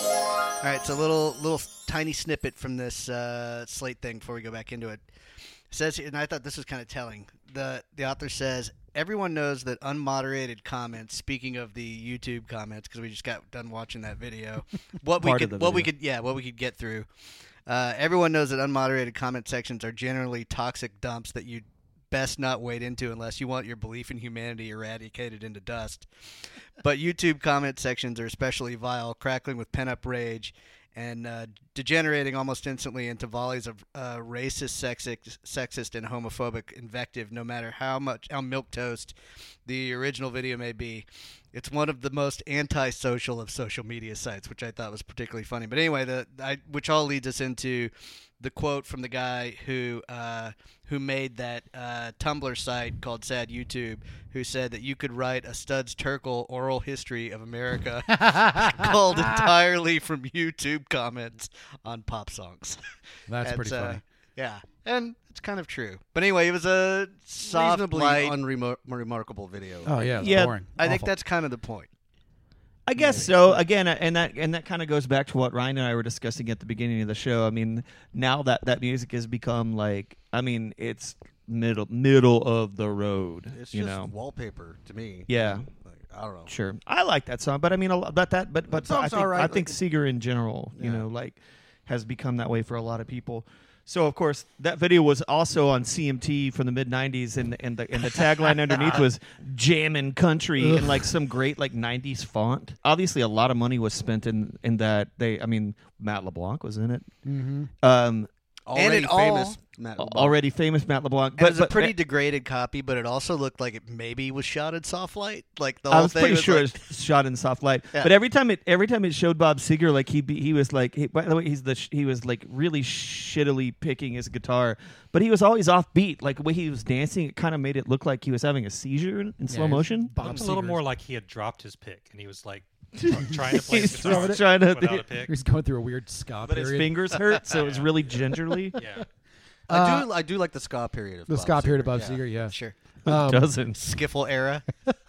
right, so a little little tiny snippet from this uh, slate thing before we go back into it. It says, and I thought this was kind of telling. the The author says everyone knows that unmoderated comments. Speaking of the YouTube comments, because we just got done watching that video, what we Part of could, the what we video. could, yeah, what we could get through. Uh, everyone knows that unmoderated comment sections are generally toxic dumps that you best not wade into unless you want your belief in humanity eradicated into dust. But YouTube comment sections are especially vile, crackling with pent up rage and uh, degenerating almost instantly into volleys of uh, racist, sexist, sexist, and homophobic invective, no matter how much how milk toast the original video may be. It's one of the most antisocial of social media sites, which I thought was particularly funny. But anyway, the I, which all leads us into the quote from the guy who uh, who made that uh, Tumblr site called Sad YouTube, who said that you could write a Studs Terkel oral history of America called entirely from YouTube comments on pop songs. That's And, pretty uh, funny. Yeah, and it's kind of true. But anyway, it was a soft, reasonably light. unremarkable video. Oh yeah, it's Yeah, boring. I think Awful. that's kind of the point. I guess so. Again, uh, and that and that kind of goes back to what Ryan and I were discussing at the beginning of the show. I mean, now that that music has become like, I mean, it's middle middle of the road. it's you just know, wallpaper to me. Yeah. Like, uh, I don't know. sure. I like that song, but I mean, a lot- but that, but but song's I think, all right. I think Like- Seeger in general, you Yeah. know, like has become that way for a lot of people. So of course, that video was also on CMT from the mid '90s, and and the and the tagline underneath was "Jammin' Country" in like some great like '90s font. Obviously, a lot of money was spent in in that. They, I mean, Matt LeBlanc was in it. Mm-hmm. Um, Already it famous all- Matt LeBlanc. already famous Matt LeBlanc, But, but it was a but- pretty degraded copy, but it also looked like it maybe was shot in soft light. Like the whole I was thing pretty was sure like- it's shot in soft light. Yeah. But every time it every time it showed Bob Seger, like he be, he was like he, by the way he's the sh- he was like really shittily picking his guitar, but he was always offbeat. Like the way he was dancing, it kind of made it look like he was having a seizure in, in Yeah, slow it's motion. Bob Looked a little Seger's- more like he had dropped his pick and he was like tr- trying to play He's his guitar just trying to- without a pick. He's going through a weird ska But his period. fingers hurt, so it was really gingerly. Yeah. I Uh, do. I do like the ska period of the Bob ska period of Bob Yeah. Seger, yeah. sure Um, Doesn't skiffle era.